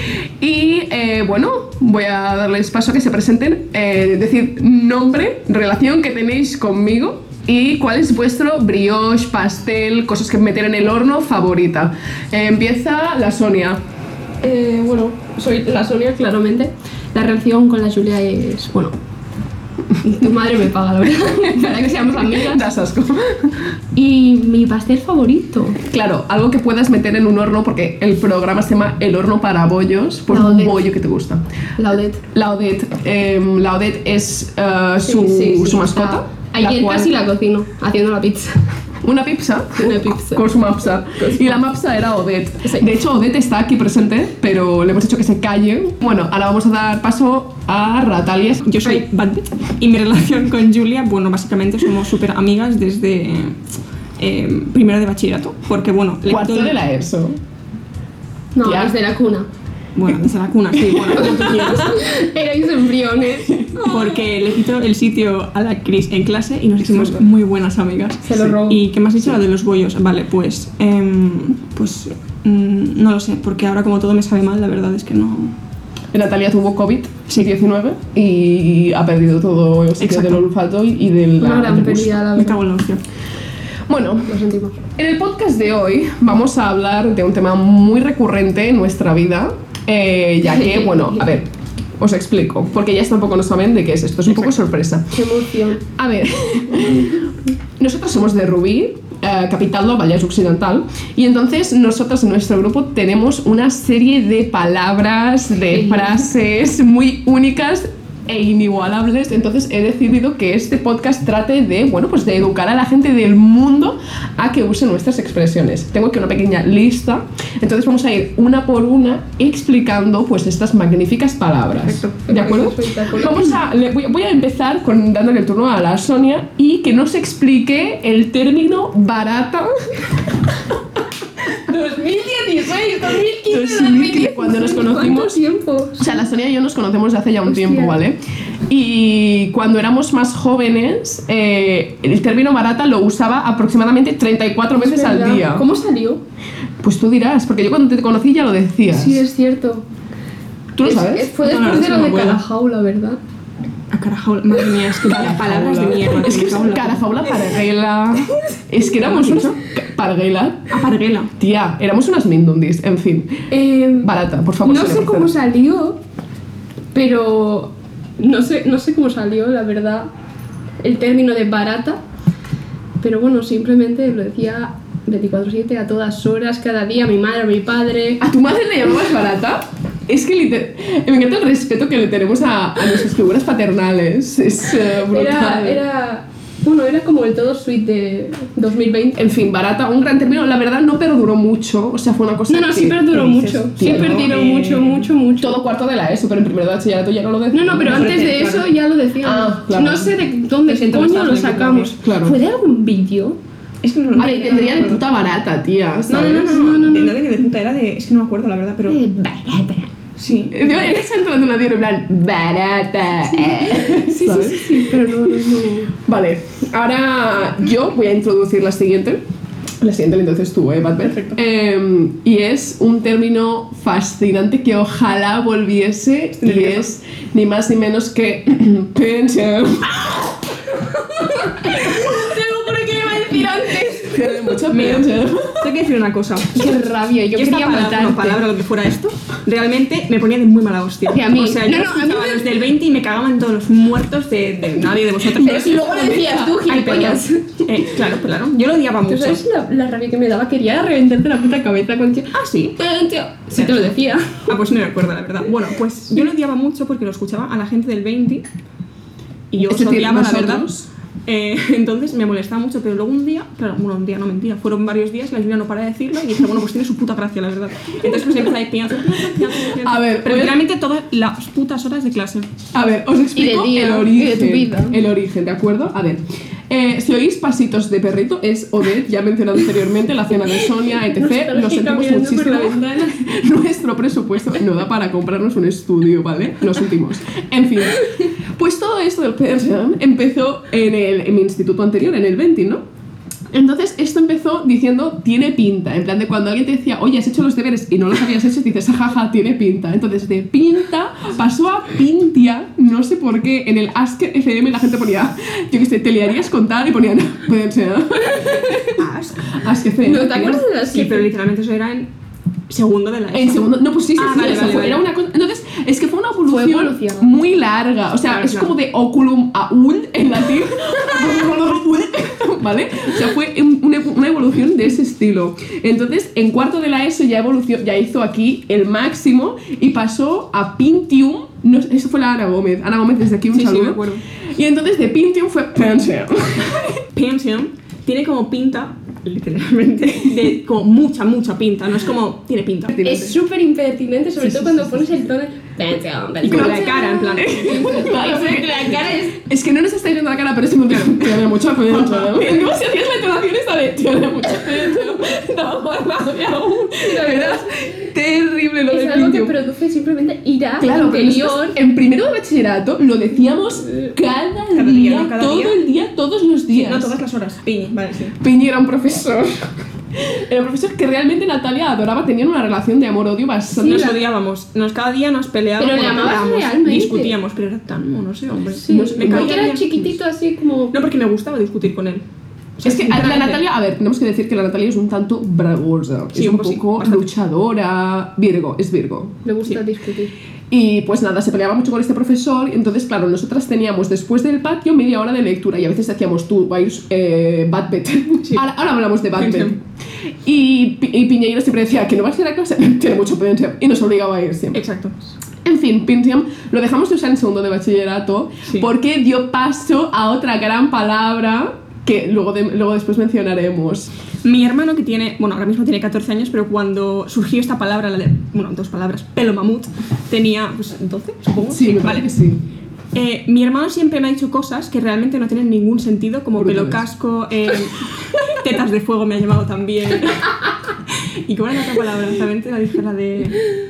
Y eh, bueno, voy a darles paso a que se presenten. Eh, decir nombre, relación que tenéis conmigo y cuál es vuestro brioche, pastel, cosas que meter en el horno favorita. Eh, empieza la Sonia. Eh, bueno, soy la Sonia, claramente. La relación con la Julia es, bueno, tu madre me paga, la verdad, para que seamos amigas. Das asco. Y mi pastel favorito. Claro, algo que puedas meter en un horno, porque el programa se llama El horno para bollos, por La un Odette. bollo que te gusta. La Odette. La Odette, em, la Odette es eh, Sí, su, sí, sí, su mascota. la- Ayer cual- casi la cocino, haciendo la pizza. Una pizza. Una pizza. Con su mapsa. Y la mapsa era Odette. Sí. De hecho, Odette está aquí presente, pero le hemos hecho que se calle. Bueno, ahora vamos a dar paso a Ratalia. Yo soy Bad Bitch y mi relación con Julia, bueno, básicamente somos súper amigas desde eh, primero de bachillerato, porque bueno, le Cuarto doy- de la ESO. No, Ya. desde la cuna. Bueno, desde la cuna, sí, bueno, como tú quieras. Erais embriones. Porque le quito el sitio a la Cris en clase y nos hicimos muy buenas amigas. Se lo robo. ¿Y qué me has dicho? La de los bollos. Vale, pues. em, pues. mm, no lo sé, porque ahora como todo me sabe mal, la verdad es que no. Natalia tuvo COVID-19 Sí. y ha perdido todo el sitio Exacto. del olfato y, y del. Una gran del gusto. pérdida, la Me verdad. cago en la hostia. Bueno, Lo sentimos. En el podcast de hoy vamos a hablar de un tema muy recurrente en nuestra vida, eh, ya que, bueno, a ver, os explico, porque ellas tampoco nos saben de qué es esto, es un poco sorpresa. Qué emoción. A ver, nosotros somos de Rubí, eh, capital del Vallès Occidental, y entonces nosotros en nuestro grupo tenemos una serie de palabras, de Sí. frases muy únicas e inigualables, entonces he decidido que este podcast trate de, bueno, pues de educar a la gente del mundo a que use nuestras expresiones. Tengo aquí una pequeña lista, entonces vamos a ir una por una explicando pues estas magníficas palabras. Perfecto. ¿De acuerdo? Espectacular. Vamos a, le- voy, voy a empezar con dándole el turno a la Sonia y que nos explique el término barata. 2016, 2015, 2015, cuando nos conocimos. ¿Cuánto tiempo? O sea, la Sonia y yo nos conocemos de hace ya un Hostia. tiempo, ¿vale? Y cuando éramos más jóvenes, eh, el término barata lo usaba aproximadamente 34 veces Es al verdad. día. ¿Cómo salió? Pues tú dirás, porque yo cuando te conocí ya lo decías. Sí, es cierto. ¿Tú lo Es- sabes? es- fue No, la después de verdad es lo que de no me acuerdo. Carajau, la verdad. A carajaula. Ah, Madre mía, es que palabras de mierda. Es que es carajaula. carajaula parguela. Es que éramos unos parguela. A parguela. Tía, éramos unas mindundis, en fin. Eh, Barata, por favor. no Sonia sé Barcelo. cómo salió, pero no sé, no sé cómo salió, la verdad, el término de barata. Pero bueno, simplemente lo decía 24-7 a todas horas, cada día, mi madre, mi padre. ¿A tu madre le llamabas barata? Es que liter- me encanta el respeto que le tenemos a, a nuestras figuras paternales. Es eh, brutal. Era, era, bueno, era como el todo suite de 2020. En fin, barata, un gran término. La verdad no perduró mucho. O sea, fue una cosa. No, no, sí que- perduró que dices, mucho, sí "Tío, perduró eh, mucho, mucho, mucho. Todo cuarto E de la ESO, pero en primero de bachillerato ya no lo decía. No, no, pero antes de claro. eso ya lo decían. Ah, claro. No sé de Te dónde siento que coño estás lo leyendo, sacamos. claro. ¿Fue de algún vídeo? Es que no lo Vale, tendría de puta barata, tía. No, ¿sabes? no, no, no, no, no, De no. nada que de puta era de. Es que no me acuerdo, la verdad, pero. Eh, barata. Sí. Yo era entrando una tía en plan, barata. eh", Sí, sí, ¿sabes? sí, sí, pero no, no, no. Vale, ahora yo voy a introducir la siguiente. La siguiente la entonces tú, ¿eh, Batman? Perfecto. Eh, y es un término fascinante que ojalá volviese Estoy y nerviosa. es ni más ni menos que pension. Tengo por qué iba a decir antes. Tiene mucha Mira. pension. Tengo que decir una cosa. Qué rabia, yo, Yo esta quería palabra, matarte. no, palabra, lo que fuera esto, realmente me ponía de muy mala hostia. Y a mí. O sea, No, yo no, a mí escuchaba me- los del 20 y me cagaban todos los muertos de, de nadie de vosotros. Y luego lo decías tú, Ay, perdón. gilipollas. Eh, claro, claro. Yo lo odiaba ¿Tú mucho. sabes la, la rabia que me daba? Quería reventarte la puta cabeza con tío. Ah, sí. Sí, te lo decía. Ah, pues no me acuerdo, la verdad. Bueno, pues yo lo odiaba mucho porque lo escuchaba a la gente del 20 y yo Es os decir, odiaba, la verdad. nosotros. Eh, entonces me molestaba mucho, pero luego un día, claro, bueno, un día, no mentira, fueron varios días, la Julia no para de decirlo y dije, bueno, pues tiene su puta gracia, la verdad. Entonces pues empecé a decir, "Piñazo, piñazo, piñazo, piñazo". A ver, pero voy a- literalmente todas las putas horas de clase. A ver, os explico día, el origen. y de tu vida. El origen, ¿de acuerdo? A ver, Eh, si oís pasitos de perrito, es Odette, ya mencionado anteriormente, la cena de Sonia, etc. Nostalgia Nos sentimos mirando por la muchísimo. ventana. Nuestro presupuesto no da para comprarnos un estudio, ¿vale? Lo sentimos. En fin, pues todo esto del Persian empezó en, el, en mi instituto anterior, en el 20, ¿no? Entonces, esto empezó diciendo, tiene pinta. En plan de cuando alguien te decía, oye, has hecho los deberes y no los habías hecho, dices, jaja, tiene pinta. Entonces, de pinta pasó a pintia, no sé por qué. En el Ask FM la gente ponía, yo qué sé, te liarías con tal y ponían, puede ser. Ask. Ask FM. ¿No te tío. acuerdas de las Sí, pero literalmente eso era en segundo de la En ESO. segundo, no, pues sí, sí, Ah, sí, vale, o sea, vale, fue- vale. era una cosa. Entonces, es que fue una evolución, evolución. muy larga. O sea, Claro, es claro. como de oculum a ul en latín. ¿Vale? O sea, fue un- una una evolución de ese estilo. Entonces, en cuarto de la ESO ya, evolución, ya hizo aquí el máximo y pasó a Pintium. No, eso fue la Ana Gómez. Ana Gómez, desde aquí un Sí, sí, saludo. me acuerdo. Y entonces de Pintium fue Pantheon. Pension tiene como pinta, literalmente, de como mucha, mucha pinta. No es como, tiene pinta. Es súper impertinente, sobre Sí, todo sí, cuando sí, pones el tono. Pensión, Y con pensión. la cara, en plan. Vale, fue- La cara es. Es que no nos estáis viendo la cara, pero es un Tiene mucha fe. ¿no? Como si hacías la entonación esta de tiene mucha fe. No, rabia aún. La verdad, terrible lo Es de algo que Pintium. produce simplemente ira Claro, pero interior. nosotros en primero de bachillerato lo decíamos cada, Cada día, día, ¿no? Cada todo día. el día, todos los días. No todas las horas. Piñi, vale, sí. Piñi era un profesor. Era un profesor que realmente Natalia adoraba, tenían una relación de amor-odio bastante. nos la- odiábamos, nos cada día nos peleábamos, Pero le nos amabas peleábamos, realmente. discutíamos, pero era tan mono ese hombre. Sí, Nos- me caía porque era bien. chiquitito pues. así como. No, porque me gustaba discutir con él. O sea, Es que a- la sinceramente, Natalia, a ver, tenemos que decir que la Natalia es un tanto bravosa, Sí, es un un poco sí, poco bastante. luchadora, Virgo, es Virgo. Le gusta Sí. discutir. Y pues nada, se peleaba mucho con este profesor, entonces claro, nosotras teníamos después del patio media hora de lectura y a veces hacíamos tú, vais, eh, Badbet. Sí. Ahora, ahora hablamos de Badbet. Sí. Y, Pi- y Piñeiro siempre decía que no vas a ir a clase, tiene mucho potencia y nos obligaba a ir siempre. Exacto. En fin, Pintium lo dejamos de usar en segundo de bachillerato Sí. porque dio paso a otra gran palabra que luego, de- luego después mencionaremos. Mi hermano que tiene, bueno, ahora mismo tiene 14 años, pero cuando surgió esta palabra, la de, bueno, dos palabras, pelo mamut, tenía, pues, 12, supongo. Sí, me parece vale. que sí. Eh, mi hermano siempre me ha dicho cosas que realmente no tienen ningún sentido, como Brutales. pelo casco, eh, tetas de fuego me ha llamado también. ¿Y cuál era la otra palabra? También te la dije la de...